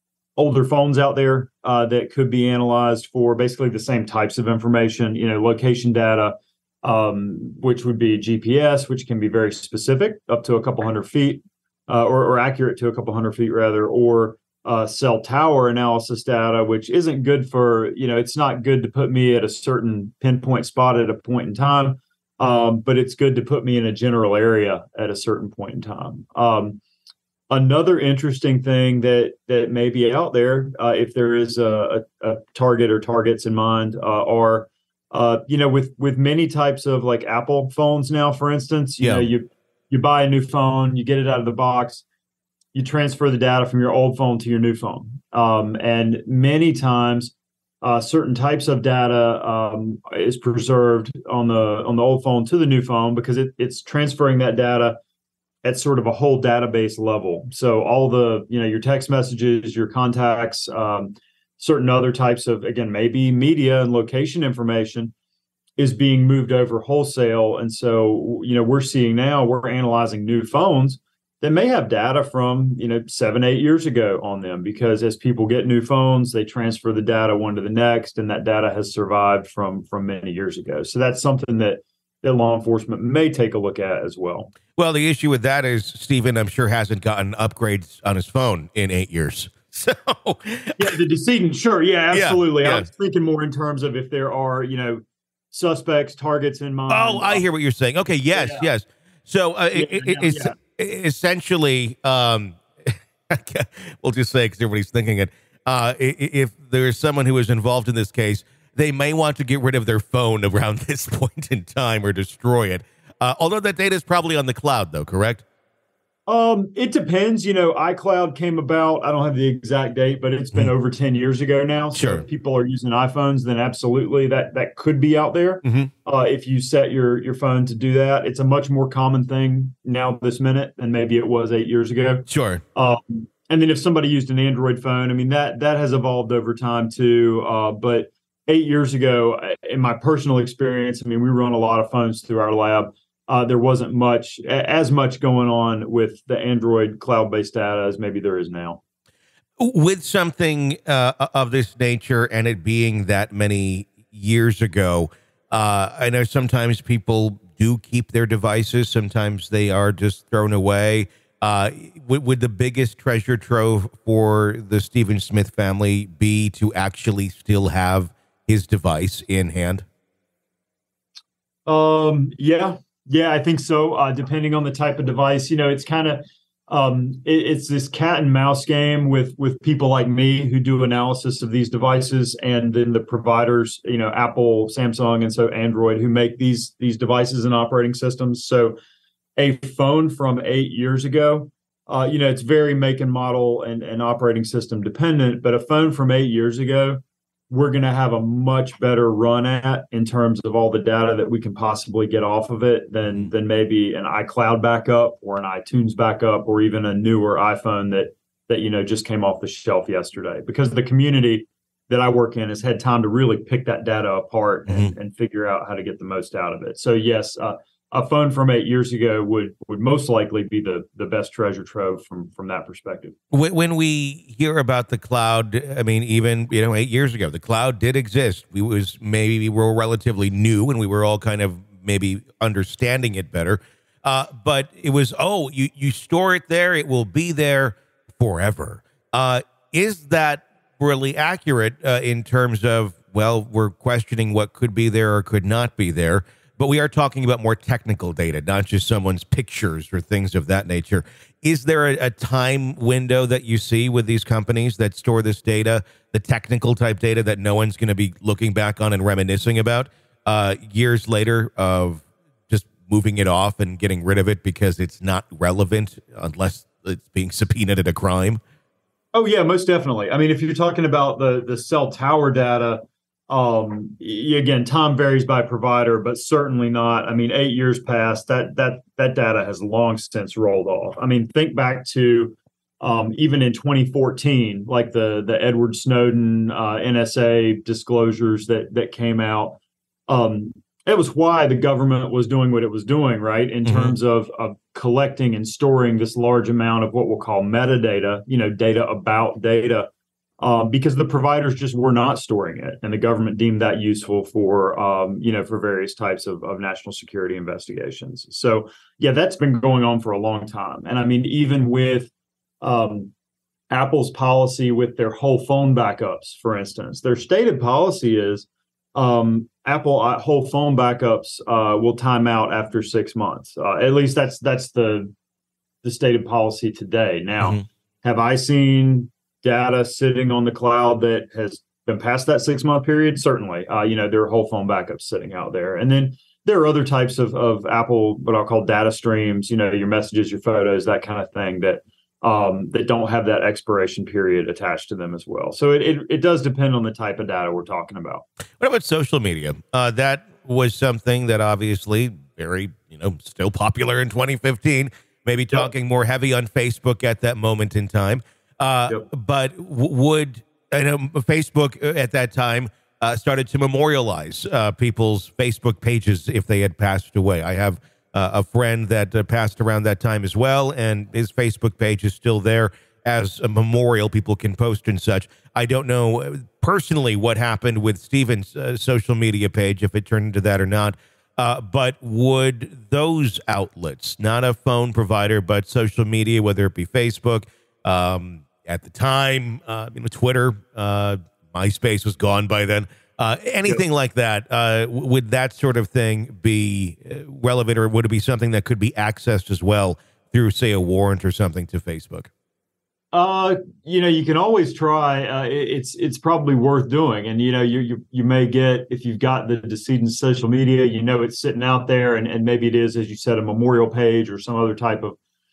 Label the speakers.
Speaker 1: older phones out there uh, that could be analyzed for basically the same types of information, you know, location data, um, which would be GPS, which can be very specific, up to a couple hundred feet, uh, or, or, accurate to a couple hundred feet rather, or uh, cell tower analysis data, which isn't good for you know it's not good to put me at a certain pinpoint spot at a point in time, um, but it's good to put me in a general area at a certain point in time. Um, another interesting thing that that may be out there, uh, if there is a, a, target or targets in mind, uh, are uh, you know with with many types of like Apple phones now, for instance, you yeah. know you you buy a new phone, you get it out of the box, you transfer the data from your old phone to your new phone. Um, and many times, uh, certain types of data um, is preserved on the on the old phone to the new phone because it, it's transferring that data at sort of a whole database level. So all the you know your text messages, your contacts, um, certain other types of again maybe media and location information is being moved over wholesale. And so, you know, we're seeing now we're analyzing new phones that may have data from, you know, seven, eight years ago on them because as people get new phones, they transfer the data one to the next, and that data has survived from from many years ago. So that's something that that law enforcement may take a look at as well.
Speaker 2: Well, the issue with that is Stephen, I'm sure, hasn't gotten upgrades on his phone in eight years. So
Speaker 1: yeah, the decedent, sure, yeah, absolutely. Yeah, yeah. I was thinking more in terms of if there are, you know, suspects, targets in mind.
Speaker 2: Oh, I hear what you're saying. Okay, yes, yeah. yes. So uh, yeah, it, it's essentially, um, we'll just say because everybody's thinking it. Uh, if there's someone who is involved in this case, they may want to get rid of their phone around this point in time or destroy it. Uh, although that data is probably on the cloud, though, correct?
Speaker 1: Um, it depends. You know, iCloud came about. I don't have the exact date, but it's been mm-hmm. over ten years ago now. So sure. if people are using iPhones, then absolutely that that could be out there. Mm-hmm. Uh, if you set your your phone to do that, it's a much more common thing now this minute than maybe it was eight years ago.
Speaker 2: Sure.
Speaker 1: Um, and then if somebody used an Android phone, I mean that that has evolved over time too. Uh, but eight years ago, in my personal experience, I mean, we run a lot of phones through our lab uh, there wasn't much as much going on with the Android cloud-based data as maybe there is now.
Speaker 2: With something uh, of this nature, and it being that many years ago, uh, I know sometimes people do keep their devices. Sometimes they are just thrown away. Uh, would, would the biggest treasure trove for the Stephen Smith family be to actually still have his device in hand?
Speaker 1: Um, yeah, yeah, I think so. Uh, depending on the type of device, you know, it's kind of um, it, it's this cat and mouse game with with people like me who do analysis of these devices, and then the providers, you know, Apple, Samsung, and so Android, who make these these devices and operating systems. So, a phone from eight years ago, uh, you know, it's very make and model and, and operating system dependent. But a phone from eight years ago we're going to have a much better run at in terms of all the data that we can possibly get off of it than mm-hmm. than maybe an iCloud backup or an iTunes backup or even a newer iPhone that that you know just came off the shelf yesterday because the community that I work in has had time to really pick that data apart mm-hmm. and, and, figure out how to get the most out of it. So yes, uh, a phone from eight years ago would would most likely be the the best treasure trove from from that perspective.
Speaker 2: When, when we hear about the cloud, I mean, even you know, eight years ago, the cloud did exist. We was maybe we were relatively new, and we were all kind of maybe understanding it better. Uh, but it was oh, you you store it there, it will be there forever. Uh, is that really accurate uh, in terms of well, we're questioning what could be there or could not be there? But we are talking about more technical data, not just someone's pictures or things of that nature. Is there a, a, time window that you see with these companies that store this data, the technical type data that no one's going to be looking back on and reminiscing about uh, years later of just moving it off and getting rid of it because it's not relevant unless it's being subpoenaed at a crime?
Speaker 1: Oh yeah, most definitely. I mean, if you're talking about the the cell tower data, um, again, time varies by provider, but certainly not. I mean, eight years past that that that data has long since rolled off. I mean, think back to um, even in 2014, like the the Edward Snowden uh, NSA disclosures that that came out. Um, it was why the government was doing what it was doing, right? In mm-hmm. terms of, of collecting and storing this large amount of what we'll call metadata, you know, data about data um, because the providers just were not storing it, and the government deemed that useful for um, you know for various types of, of national security investigations. So yeah, that's been going on for a long time, and I mean even with um, Apple's policy with their whole phone backups, for instance, their stated policy is um, Apple uh, whole phone backups uh, will time out after six months. Uh, at least that's that's the the stated policy today. Now, mm-hmm. have I seen data sitting on the cloud that has been past that six month period, certainly, uh, you know, there are whole phone backups sitting out there. And then there are other types of, of Apple, what I'll call data streams, you know, your messages, your photos, that kind of thing that um, that don't have that expiration period attached to them as well. So it, it, it, does depend on the type of data we're talking about.
Speaker 2: What about social media? Uh, that was something that obviously very, you know, still popular in 2015, maybe talking yep. more heavy on Facebook at that moment in time. Uh, yep. But w- would I know Facebook uh, at that time uh, started to memorialize uh, people's Facebook pages if they had passed away. I have uh, a friend that uh, passed around that time as well, and his Facebook page is still there as a memorial. People can post and such. I don't know personally what happened with Steven's social media page, if it turned into that or not. but would those outlets, not a phone provider, but social media, whether it be Facebook, um, at the time. Uh, you know, Twitter, uh, MySpace was gone by then. Uh, anything like that, uh, would that sort of thing be uh, relevant, or would it be something that could be accessed as well through, say, a warrant or something to Facebook?
Speaker 1: Uh, you know, you can always try. Uh, it's it's probably worth doing, and you know, you you you may get if you've got the decedent's social media, you know, it's sitting out there, and and maybe it is, as you said, a memorial page or some other type of